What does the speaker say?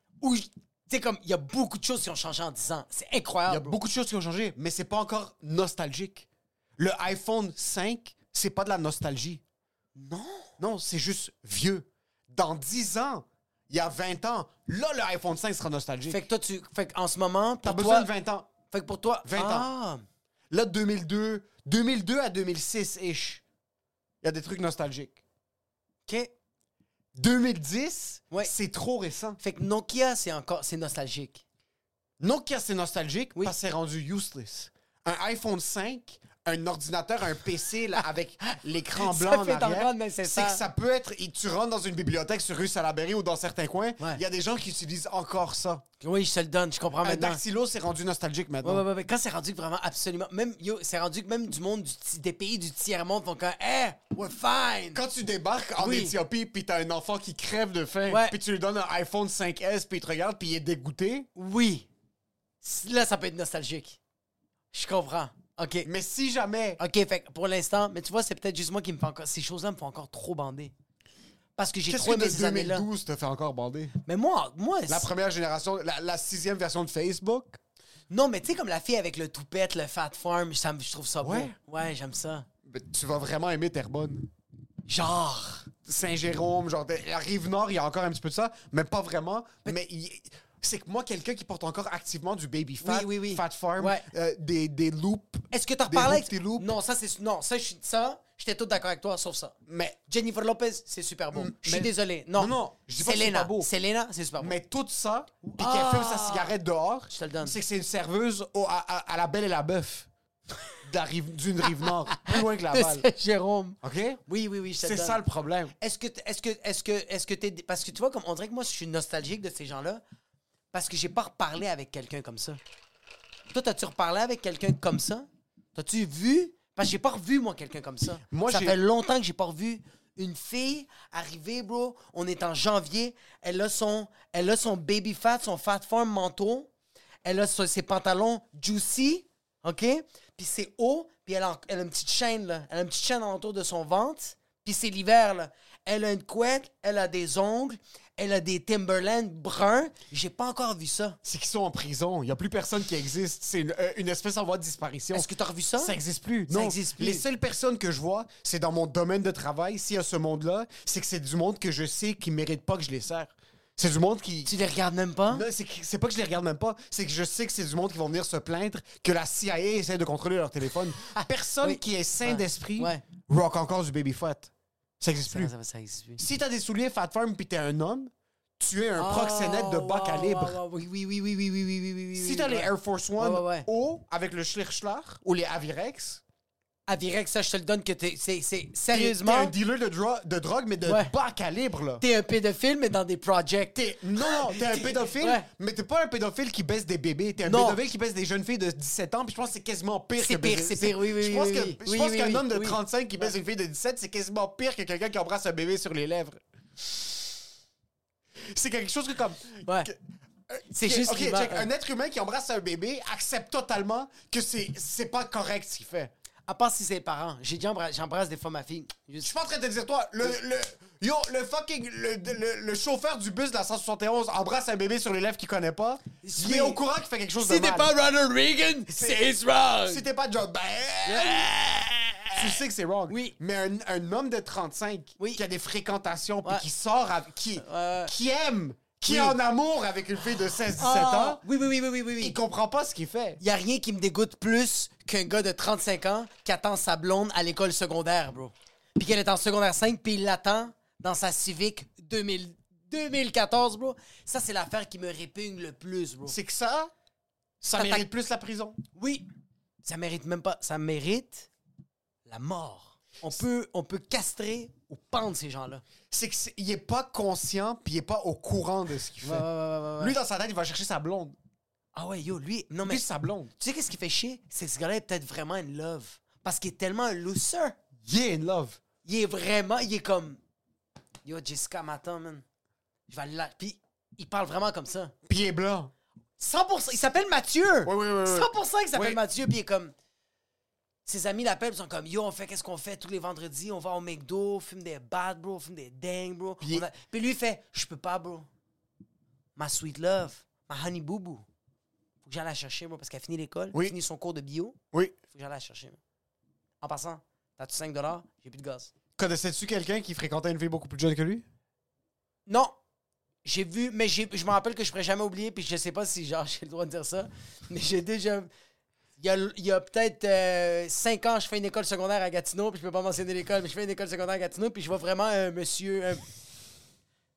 Ou, tu sais, comme, il y a beaucoup de choses qui ont changé en 10 ans. C'est incroyable. y a bro. beaucoup de choses qui ont changé, mais c'est pas encore nostalgique. Le iPhone 5, c'est pas de la nostalgie. Non! Non, c'est juste vieux. Dans 10 ans, il y a 20 ans, là, le iPhone 5 sera nostalgique. Fait que toi, tu. Fait qu'en ce moment, T'as pour toi. besoin de 20 ans. Fait que pour toi. 20 ah, Là, 2002, 2002 à 2006-ish, il y a des trucs nostalgiques. OK. 2010, Ouais. c'est trop récent. Fait que Nokia, c'est encore, c'est nostalgique. Nokia, c'est nostalgique Oui. parce que c'est rendu useless. Un iPhone 5, un ordinateur, un PC là, avec l'écran Ça blanc en fait arrière, encore de c'est nécessaire. que ça peut être... et tu rentres dans une bibliothèque sur rue Salaberry ou dans certains coins, il Ouais. y a des gens qui utilisent encore ça. Oui, je te le donne, je comprends Un maintenant. dactylo, c'est rendu nostalgique maintenant. Ouais, ouais, ouais, ouais. Quand c'est rendu que vraiment absolument. Même, yo, c'est rendu que même du monde, du, ti- des pays du tiers-monde font quand. Hey, we're fine! Quand tu débarques en Oui. Éthiopie, puis t'as un enfant qui crève de faim, Ouais. puis tu lui donnes un iPhone 5S, puis il te regarde, puis il est dégoûté. Oui! C- Là, ça peut être nostalgique. Je comprends. OK. Mais si jamais... OK, fait que pour l'instant, mais tu vois, c'est peut-être juste moi qui me fais encore. Ces choses-là me font encore trop bander. Parce que j'ai Qu'est-ce trop que aimé de ces années-là. 2012 te fait encore bander? Mais moi, moi. La c'est- première génération, la, la sixième version de Facebook? Non, mais tu sais, comme la fille avec le toupette, le fat farm, ça me- je trouve ça beau. Ouais. Ouais, j'aime ça. Ben, tu vas vraiment aimer Terrebonne. Genre. Saint-Jérôme, genre, de- la Rive-Nord, il y a encore un petit peu de ça, mais pas vraiment. Ben, Mais il- c'est que moi, quelqu'un qui porte encore activement du baby fat, Oui, oui, oui. fat farm, Ouais. euh, des, des loops. Est-ce que t'as Des reparlé loops, des loops. Non, ça, c'est. Non, ça, je suis- ça, j'étais tout d'accord avec toi, sauf ça. Mais, Jennifer Lopez, c'est super beau. Je suis Mm, mais- désolé. Non, Non, non, je dis pas que c'est Selena, pas beau. Selena, c'est super beau. mais tout ça, puis qu'elle fume sa cigarette dehors, Ah! Je te le donne. c'est que c'est une serveuse au- à, à- à la belle et la bœuf. De la rive- D'une Rive-Nord, plus loin que Laval. Jérôme. OK? Oui, oui, oui, je te le C'est donne. ça le problème. Est-ce que, t- est-ce que, est-ce que, est-ce que t'es, parce que tu vois comme on dirait que moi je suis nostalgique de ces gens-là parce que j'ai pas reparlé avec quelqu'un comme ça. Toi, t'as-tu reparlé avec quelqu'un comme ça T'as-tu vu Parce que j'ai pas revu moi quelqu'un comme ça. Moi, ça j'ai- fait longtemps que j'ai pas revu une fille arriver, bro. On est en janvier. Elle a son, elle a son baby fat, son fat form manteau. Elle a son- ses pantalons juicy, OK? Puis c'est haut, puis elle a, elle a une petite chaîne, là. Elle a une petite chaîne autour de son ventre, puis c'est l'hiver, là. Elle a une couette, elle a des ongles, elle a des Timberland bruns. J'ai pas encore vu ça. C'est qu'ils sont en prison. Il n'y a plus personne qui existe. C'est une, euh, une espèce en voie de disparition. Est-ce que t'as revu ça? Ça n'existe plus. Ça Non. existe plus. Les seules personnes que je vois, c'est dans mon domaine de travail, s'il y a ce monde-là, c'est que c'est du monde que je sais qui mérite pas que je les sers. C'est du monde qui. Tu les regardes même pas? Non, c'est que- c'est pas que je les regarde même pas, c'est que je sais que c'est du monde qui vont venir se plaindre que la CIA essaie de contrôler leur téléphone. Personne Ah, oui. qui est sain Ouais. d'esprit Ouais. rock encore du baby fat. Ça n'existe Ça, plus. ça, ça existe plus. Si t'as des souliers fat firm puis t'es un homme, tu es un proxénète de bas Oh, calibre. wow, wow, Oui, oui, oui, oui, oui, oui, oui, oui, oui. Si oui, t'as les ouais. Air Force One Ouais, ouais, ouais. hauts avec le Schlirschlar ou les Avirex, Avirex, ça, je te le donne que t'es. c'est- c'est- T'es- T'es un Sérieusement, dealer de, dro- de drogue, mais de Ouais. bas calibre, là. t'es un pédophile, mais dans des projects. T'es- Non, non, t'es un Ah, T'es- pédophile, ouais. mais t'es pas un pédophile qui baisse des bébés. T'es un Non. pédophile qui baisse des jeunes filles de 17 ans, puis je pense que c'est quasiment pire C'est que pire, baiser- c'est pire, oui, oui, Je oui, pense oui, que- oui. je Oui, pense oui, qu'un oui, homme de oui. 35 qui baisse une fille de 17, c'est quasiment pire que quelqu'un qui embrasse un bébé sur les lèvres. C'est quelque chose que comme... Ouais. que- C'est que- juste ok, qu'il va- check, un être humain qui embrasse un bébé accepte totalement que c'est c'est pas correct ce qu'il fait. À part si c'est les parents. J'ai déjà embra- j'embrasse des fois ma fille. Je Juste- suis pas en train de te dire, toi, le, le- yo, le fucking, le, le- le chauffeur du bus de la 171 embrasse un bébé sur les lèvres qu'il connaît pas. Il est au courant qu'il fait quelque chose de mal. Ronald Reagan, C'est- wrong. Si t'es pas John, ben... Tu sais que c'est wrong. Oui. Mais un, un homme de 35 Oui. qui a des fréquentations, puis Ouais. qui sort, avec, qui, ouais. qui aime, qui Oui. est en amour avec une fille de 16-17 ans, Ah, oui, oui, oui, oui, oui, oui. il comprend pas ce qu'il fait. Il y a rien qui me dégoûte plus qu'un gars de 35 ans qui attend sa blonde à l'école secondaire, bro. Puis qu'elle est en secondaire 5, puis il l'attend dans sa Civic 2000 2014, bro. Ça, c'est l'affaire qui me répugne le plus, bro. C'est que ça, ça T'attaques- mérite plus la prison. Oui, ça mérite même pas. Ça mérite la mort. On peut, on peut castrer ou pendre ces gens-là. C'est qu'il est pas conscient, puis il est pas au courant de ce qu'il fait. Lui, dans sa tête, il va chercher sa blonde. Ah ouais, yo, lui. Non, mais. Lui, c'est sa blonde. Tu sais qu'est-ce qui fait chier? C'est que ce gars-là est peut-être vraiment in love. Parce qu'il est tellement un loser. Yeah, in love. Il est vraiment... Il est comme... Yo, Jessica m'attend, man. Je vais aller là. Puis, il parle vraiment comme ça. Puis il est blanc. 100%... Il s'appelle Mathieu! Oui, oui, oui, oui. 100% il s'appelle Oui. Mathieu, puis il est comme... Ses amis l'appellent, ils sont comme, yo, on fait qu'est-ce qu'on fait tous les vendredis? On va au McDo, on fume des bad, bro, on fume des dingues, bro. Puis il- On a- Puis lui, il fait, je peux pas, bro. Ma sweet love, ma honey boo boo. Faut que j'aille la chercher, bro, parce qu'elle finit l'école, Oui. elle finit son cours de bio. Oui. Faut que j'aille la chercher. moi. En passant, t'as-tu 5 dollars? J'ai plus de gaz. Connaissais-tu quelqu'un qui fréquentait une fille beaucoup plus jeune que lui? Non! J'ai vu, mais j'ai- je me rappelle que je pourrais jamais oublier, puis je sais pas si genre j'ai le droit de dire ça, mais j'ai déjà. Il y a, il y a peut-être 5 ans, je fais une école secondaire à Gatineau, puis je peux pas mentionner l'école, mais je fais une école secondaire à Gatineau, puis je vois vraiment un monsieur. un-